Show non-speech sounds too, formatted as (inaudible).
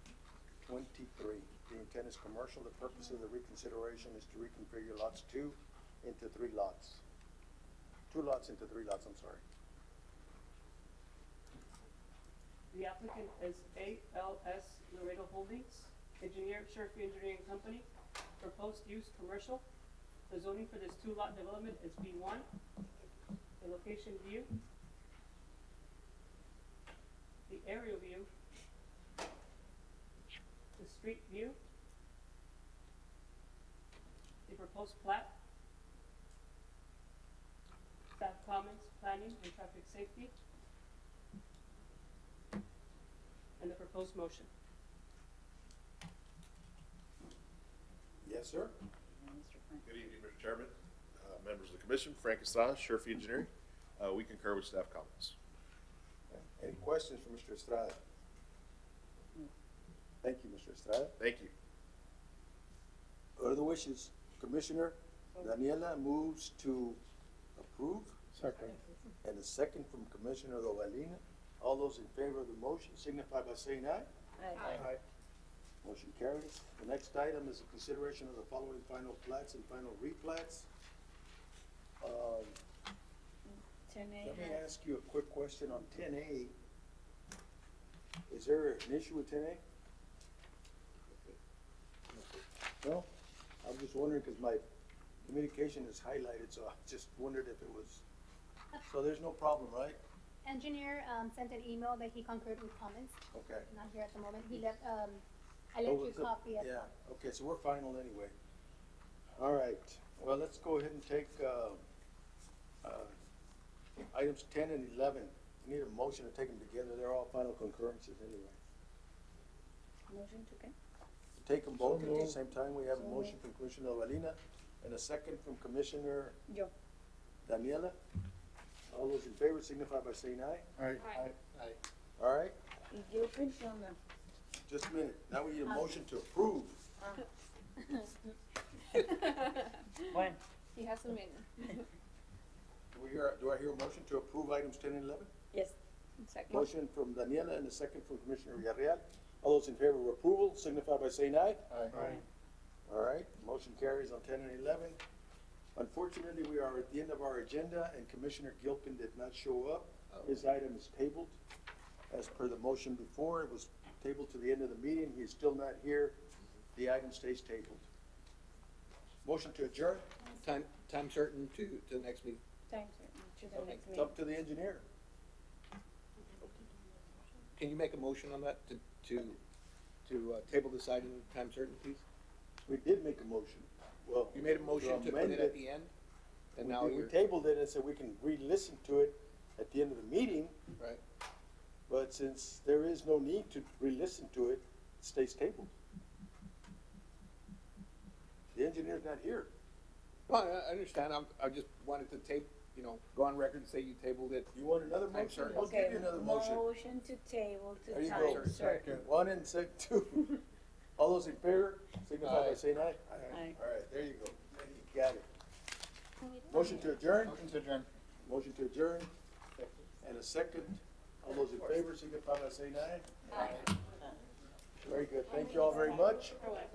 ten is commercial. The purpose of the reconsideration is to reconfigure lots two into three lots. Two lots into three lots, I'm sorry. The applicant is ALS Laredo Holdings, engineer Sherfie Engineering Company, proposed use commercial. The zoning for this two lot development is B one. The location view. The aerial view. The street view. The proposed plat. Staff comments, planning and traffic safety, and the proposed motion. Yes, sir? Good evening, Mr. Chairman, uh, members of the commission, Frank Estrada, Sherfy Engineering. Uh, We concur with staff comments. Any questions for Mr. Estrada? Thank you, Mr. Estrada. Thank you. What are the wishes? Commissioner Daniela moves to approve. Second. And a second from Commissioner Lovalina. All those in favor of the motion signify by saying aye. Aye. Motion carries. The next item is a consideration of the following final plats and final replats. Um, Ten A Let me has, ask you a quick question on ten A. Is there an issue with ten A? No? I was just wondering, cause my communication is highlighted, so I just wondered if it was, so there's no problem, right? Engineer um, sent an email that he concurred with comments, Okay. not here at the moment. He left, um, I Oh, left you it's a a- copy of Yeah, okay, so we're final anyway. All right, well, let's go ahead and take, uh, uh, items ten and eleven. We Need a motion to take them together, they're all final concurrences anyway. motion to con- Take them both at the same time, we have a motion from Commissioner Valina and a second from Commissioner yo, Daniela. All those in favor signify by saying aye. Aye. All right, y yo pensando, just a minute, now we need a motion to approve. bueno, He has a minute. Do we hear, do I hear a motion to approve items ten and eleven? yes, exacto. Motion from Daniela and a second from Commissioner Villarreal. All those in favor of approval signify by saying aye. Aye. All right, motion carries on ten and eleven. Unfortunately, we are at the end of our agenda and Commissioner Gilpin did not show up. His Oh. item is tabled. As per the motion before, it was tabled to the end of the meeting. He is still not here. The item stays tabled. Motion to adjourn? Time, time certain to, to the next meeting. Time to, to the next It's meeting. up to the engineer. Can you make a motion on that to, to, to uh, table this item, time certain, please? We did make a motion. Well. You made a motion to put amend it at the end? And We now did- you're, We tabled it and said we can re-listen to it at the end of the meeting, right, but since there is no need to re-listen to it, it stays tabled. The engineer's not here. well, I, I understand, I'm, I just wanted to tape, you know, go on record and say you tabled it. You want another Time motion? certain. We'll give you another motion. Motion to table There to you time go. certain. One and sec (laughs) two. All those in favor, signify by Aye. saying aye. Aye. All right, there you go. You Got it. Motion to adjourn? Motion to adjourn. Motion to adjourn. And a second. All those in favor, signify by saying aye. Aye. Very good. Thank you all very much.